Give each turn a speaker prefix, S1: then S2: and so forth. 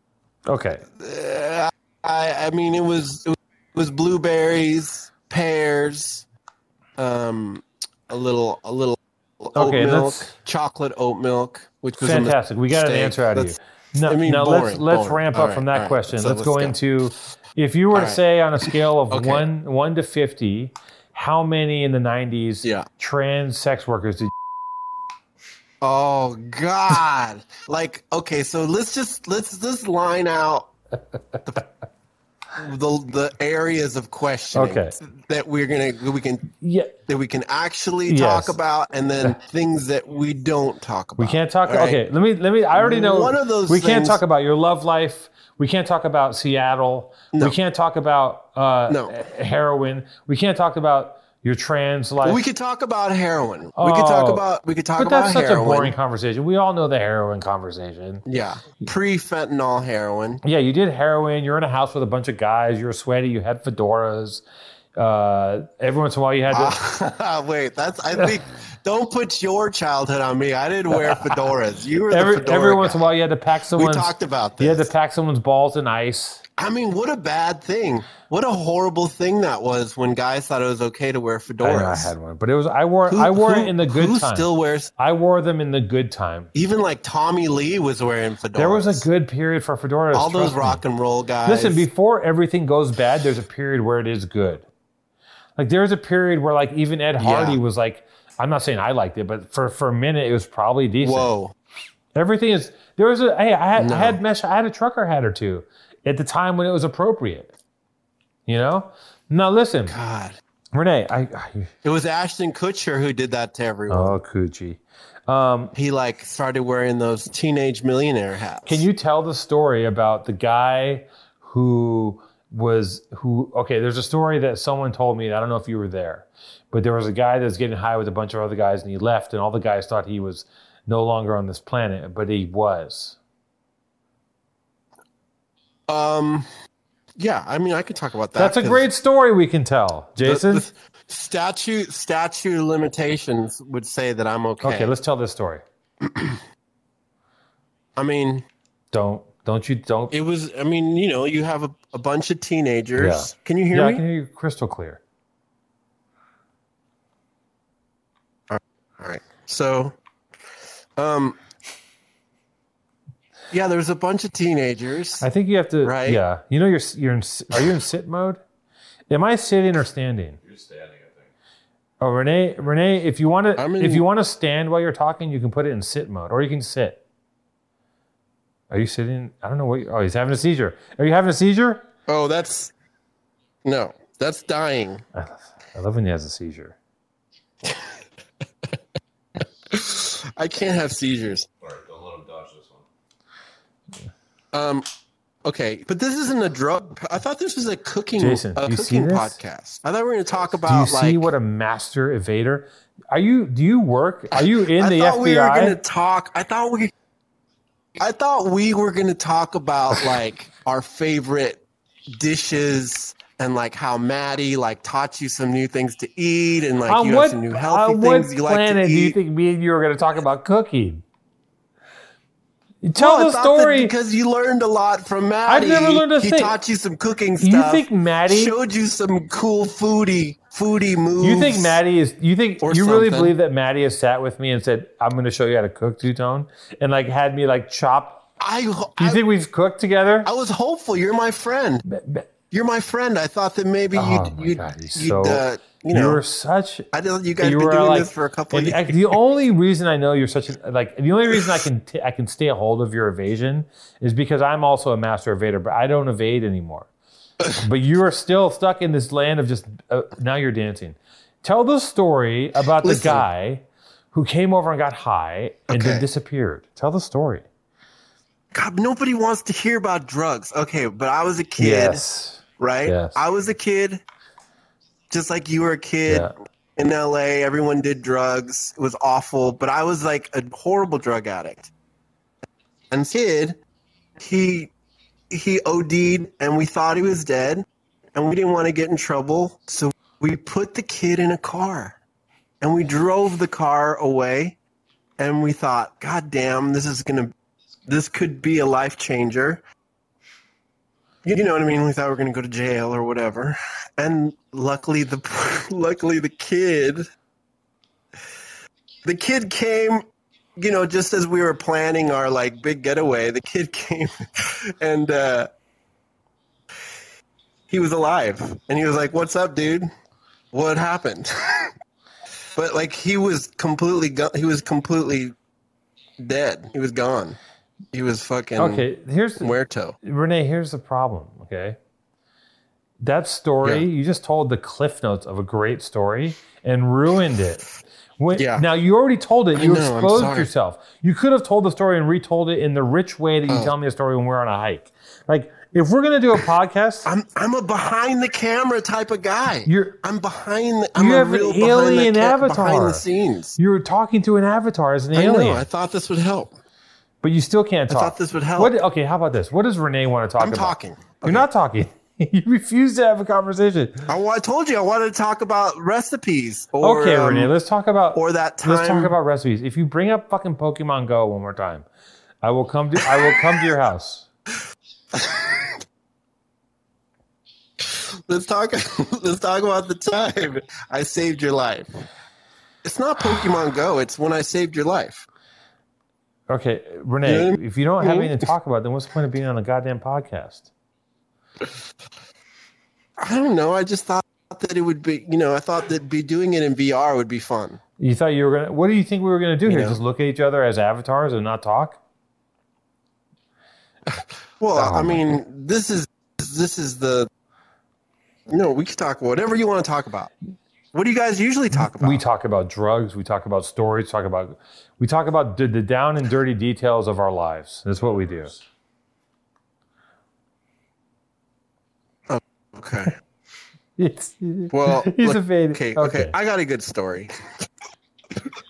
S1: okay,
S2: Uh, I I mean it was it was blueberries, pears, um, a little a little oat
S1: Okay,
S2: milk,
S1: let's-
S2: chocolate oat milk, which was a
S1: fantastic. We got an
S2: mistake.
S1: answer out of you.
S2: That's-
S1: No,
S2: I mean,
S1: now let's
S2: boring,
S1: let's
S2: boring.
S1: ramp up
S2: All right,
S1: from that
S2: all right.
S1: question.
S2: So
S1: let's go
S2: go.
S1: into if you were
S2: All
S1: to
S2: right.
S1: say on a scale of
S2: Okay.
S1: one one to fifty, how many in the nineties
S2: Yeah.
S1: trans sex workers did?
S2: Oh God! like okay, so let's just let's just line out the, the the areas of questioning
S1: Okay.
S2: that we're gonna that we can
S1: yeah
S2: that we can actually
S1: Yes.
S2: talk about, and then things that we don't talk about.
S1: We can't talk.
S2: All right.
S1: Okay, let me let me. I already know
S2: One of those
S1: We can't
S2: things-
S1: talk about your love life. We can't talk about Seattle. We can't talk about uh,
S2: No.
S1: eh, heroin. We can't talk about your trans life.
S2: We could talk about heroin. we could talk
S1: Oh.
S2: about we could talk
S1: but
S2: about
S1: that's such
S2: heroin.
S1: a boring conversation. We all know the heroin conversation.
S2: Yeah, pre fentanyl heroin.
S1: Yeah, you did heroin. You're in a house with a bunch of guys. You were sweaty. You had fedoras. Uh, every once in a while, you had
S2: Ah,
S1: to.
S2: Wait, that's I think. don't put your childhood on me. I didn't wear fedoras. You were
S1: every,
S2: the fedora.
S1: every
S2: guy.
S1: once in a while, you had to pack someone's.
S2: talked about
S1: You had to pack someone's balls in ice.
S2: I mean, what a bad thing! What a horrible thing that was when guys thought it was okay to wear
S1: I,
S2: fedoras.
S1: know I had one, but it was I wore
S2: Who-
S1: I wore
S2: who-
S1: it in the good
S2: who
S1: time.
S2: still wears?
S1: I wore them in the good time.
S2: Even like Tommy Lee was wearing fedoras.
S1: There was a good period for fedoras.
S2: All those
S1: trust me.
S2: rock and roll guys.
S1: Listen, before everything goes bad, there's a period where it is good. Like there was a period where like even Ed Hardy
S2: Yeah.
S1: was like, I'm not saying I liked it, but for for a minute it was probably decent.
S2: Whoa.
S1: Everything is there was a hey, I had
S2: No.
S1: I had mesh I had a trucker hat or two at the time when it was appropriate. You know? Now listen.
S2: God.
S1: Renee, I, I
S2: it was Ashton Kutcher who did that to everyone.
S1: Oh, Coochie. Um,
S2: he like started wearing those teenage millionaire hats.
S1: Can you tell the story about the guy who was who? Okay, there's a story that someone told me. and I don't know if you were there, but there was a guy that was getting high with a bunch of other guys, and he left, and all the guys thought he was no longer on this planet, but he was.
S2: Um, yeah, I mean, I could talk about that.
S1: That's a
S2: 'cause
S1: great story we can tell,
S2: the-
S1: Jason.
S2: the statute statute limitations would say that I'm okay.
S1: okay, let's tell this story.
S2: I mean,
S1: don't don't you don't.
S2: It was. I mean, you know, you have a, a bunch of teenagers.
S1: Yeah.
S2: Can you hear
S1: yeah,
S2: me?
S1: I can hear you crystal clear.
S2: All right. So, um, yeah, there was a bunch of teenagers.
S1: I think you have to.
S2: Right.
S1: Yeah. You know, you're you're in. Are you in sit mode? Am I sitting or standing?
S3: You're standing.
S1: Oh, Renee, Renee, if you want to,
S3: in-
S1: if you want to stand while you're talking, you can put it in sit mode, or you can sit. Are you sitting? I don't know what. You, oh, he's having a seizure. Are you having a seizure?
S2: Oh, that's no, that's dying.
S1: I love when he has a seizure.
S2: I can't have seizures.
S3: Don't let him dodge this one.
S2: Um, okay, but this isn't a drug. I thought this was a cooking,
S1: Jason,
S2: a
S1: do you see
S2: cooking
S1: this?
S2: podcast. I thought we were going to talk
S1: Do you
S2: about
S1: see
S2: like.
S1: what a master evader? Are you? Do you work? Are you in
S2: I
S1: the
S2: thought
S1: FBI?
S2: we were going to talk. I thought we. I thought we were going to talk about like our favorite dishes and like how Maddie like taught you some new things to eat and like
S1: on
S2: you
S1: what,
S2: have some new
S1: on
S2: healthy
S1: what
S2: things you like
S1: planet
S2: to
S1: do you
S2: eat.
S1: think me and you are going to talk about cooking? Tell
S2: Well, I
S1: the
S2: thought that
S1: story.
S2: because you learned a lot from Maddie.
S1: never learned a
S2: he
S1: thing.
S2: taught you some cooking
S1: You
S2: stuff.
S1: think Maddie-
S2: showed you some cool foodie foodie moves?
S1: You think Maddie is? You think
S2: Or
S1: you really
S2: something.
S1: believe that Maddie has sat with me and said, "I'm going to show you how to cook two tone," and like had me like chop?
S2: I. You
S1: think we've cooked together?
S2: I was hopeful. You're my friend. You're my friend. I thought that maybe you'd,
S1: Oh my
S2: you'd,
S1: God, he's
S2: you'd
S1: so-
S2: uh, you
S1: you
S2: know.
S1: were such.
S2: I don't. You guys
S1: you
S2: been
S1: were
S2: doing
S1: like
S2: this for a couple
S1: and
S2: years.
S1: the only reason I know you're such a like the only reason I can t- I can stay a hold of your evasion is because I'm also a master evader, but I don't evade anymore. but you are still stuck in this land of just uh, now you're dancing. Tell the story about the guy who came over and got high and then disappeared. Tell the story.
S2: God, nobody wants to hear about drugs. Okay, but I was a kid,
S1: Yes.
S2: right?
S1: Yes.
S2: I was a kid, just like you were a kid
S1: Yeah.
S2: in L.A. Everyone did drugs. It was awful, but I was like a horrible drug addict. And kid, he he OD'd, and we thought he was dead, and we didn't want to get in trouble, so we put the kid in a car, and we drove the car away, and we thought, God damn, this is gonna this could be a life changer. You you know what I mean? We thought we were going to go to jail or whatever, and luckily the luckily the kid the kid came. You know, just as we were planning our like big getaway, the kid came and uh, he was alive, and he was like, "What's up, dude? What happened?" but like he was completely go- he was completely dead. He was gone. He was fucking
S1: Okay, here's the-
S2: Muerto.
S1: Renee, here's the problem, okay? that story you just told the cliff notes of a great story and ruined it. When, yeah. Now you already told it.
S2: I
S1: You
S2: know, I'm
S1: exposed
S2: sorry.
S1: yourself. You could have told the story and retold it in the rich way that you
S2: Oh.
S1: tell me a story when we're on a hike. Like if we're gonna do a podcast,
S2: I'm I'm a behind the camera type of guy.
S1: You're
S2: I'm behind. The, I'm
S1: you
S2: a
S1: have
S2: real
S1: an alien
S2: behind the ca-
S1: avatar.
S2: Behind the scenes.
S1: You're talking to an avatar as an
S2: I know,
S1: alien.
S2: I thought this would help.
S1: But you still can't
S2: I
S1: talk.
S2: thought this would help.
S1: What, okay, how about this? What does Renee want to talk
S2: I'm
S1: about?
S2: talking.
S1: You're not talking. you refuse to have a conversation.
S2: I, wa- I told you I wanted to talk about recipes. Or,
S1: okay,
S2: um,
S1: Renee, let's talk about
S2: or that time.
S1: let's talk about recipes. If you bring up fucking Pokemon Go one more time, I will come to I will come to your house.
S2: Let's talk. Let's talk about the time I saved your life. It's not Pokemon Go. It's when I saved your life.
S1: Okay, Renee,
S2: Yeah.
S1: if you don't have
S2: Yeah.
S1: anything to talk about, then what's the point of being on a goddamn podcast?
S2: I don't know. I just thought that it would be. You know, I thought that be doing it in VR would be fun.
S1: You thought you were gonna what do you think we were gonna do
S2: You
S1: here?
S2: know.
S1: Just look at each other as avatars and not talk?
S2: Well,
S1: Oh,
S2: I
S1: my
S2: mean, this is this is the. No, we can talk whatever you want to talk about. What do you guys usually talk about?
S1: We talk about drugs. We talk about stories. Talk about we talk about the, the down and dirty details of our lives. That's what we do.
S2: Okay.
S1: It's,
S2: Well,
S1: he's
S2: look,
S1: a fade.
S2: Okay, okay, I got a good story.